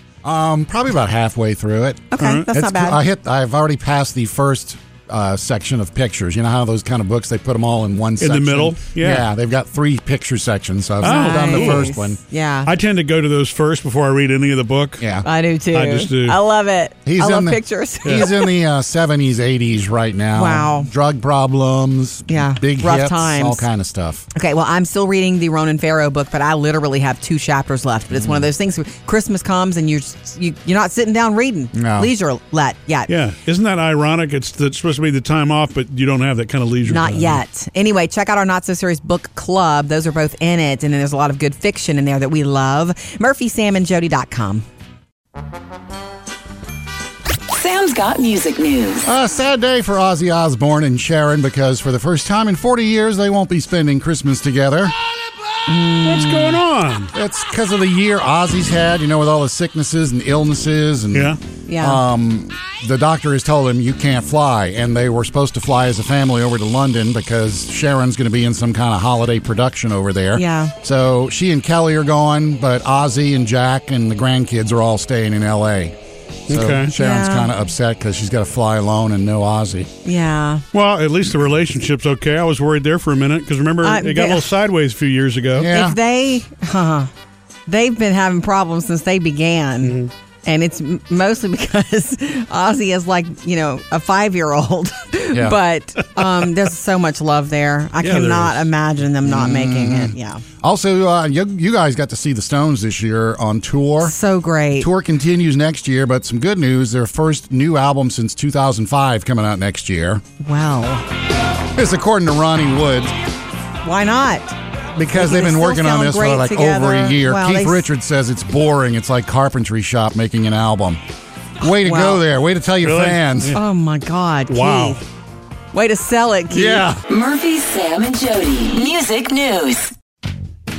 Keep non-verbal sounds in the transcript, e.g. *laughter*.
Um, probably about halfway through it. Okay, All right. that's mm, It's not bad. cool. I hit. I've already passed the first uh, section of pictures. You know how those kind of books they put them all in one in the middle? Yeah. they've got three picture sections. So I've Oh, done the cool. first one. Yeah. I tend to go to those first before I read any of the book. Yeah, I do too. I just do. I love it. I love in the, pictures. *laughs* He's in the uh, seventies, eighties right now. Wow. drug problems. Yeah. big Rough hits, times. all kind of stuff. *laughs* Okay, well, I'm still reading the Ronan Farrow book, but I literally have two chapters left. But it's Mm. one of those things where Christmas comes and you're you, you're not sitting down reading No. leisure let yet. Yeah. Isn't that ironic? It's, the, it's supposed to be the time off, but you don't have that kind of leisure. Not time. yet. Anyway, check out our Not So Serious Book Club. Those are both in it, and then there's a lot of good fiction in there that we love. MurphySamandJody.com. Sam's got music news. A sad day for Ozzy Osbourne and Sharon because for the first time in 40 years, they won't be spending Christmas together. What's going on? It's because of the year Ozzy's had, you know, with all the sicknesses and illnesses. And Yeah. Yeah. um, the doctor has told him, you can't fly. And they were supposed to fly as a family over to London because Sharon's going to be in some kind of holiday production over there. Yeah. So she and Kelly are gone, but Ozzy and Jack and the grandkids are all staying in L.A. So Okay. Sharon's Yeah. kind of upset because she's got to fly alone and no Ozzy. yeah. Well, at least the relationship's okay. I was worried there for a minute because remember, Uh, it got a yeah. little sideways a few years ago. Yeah. If they, huh, they've been having problems since they began. And it's m- mostly *laughs* because Ozzy is like, you know, a five year old. Yeah. But um, there's so much love there. I Yeah, there cannot is. imagine them not making it. Yeah. Also, uh, you, you guys got to see the Stones this year on tour. So great. Tour continues next year, but some good news. Their first new album since 2005 coming out next year. Wow. It's according to Ronnie Wood Why not? because They they've been still working on sound this for great like together. over a year. Wow, Keith they s- Richards says it's boring. It's like carpentry shop making an album. Way to Wow. go there. Way to tell your Really? fans. Oh my God. Wow. Keith. Way to sell it, Keith. Hmm. Yeah. Murphy, Sam, and Jody. Music news.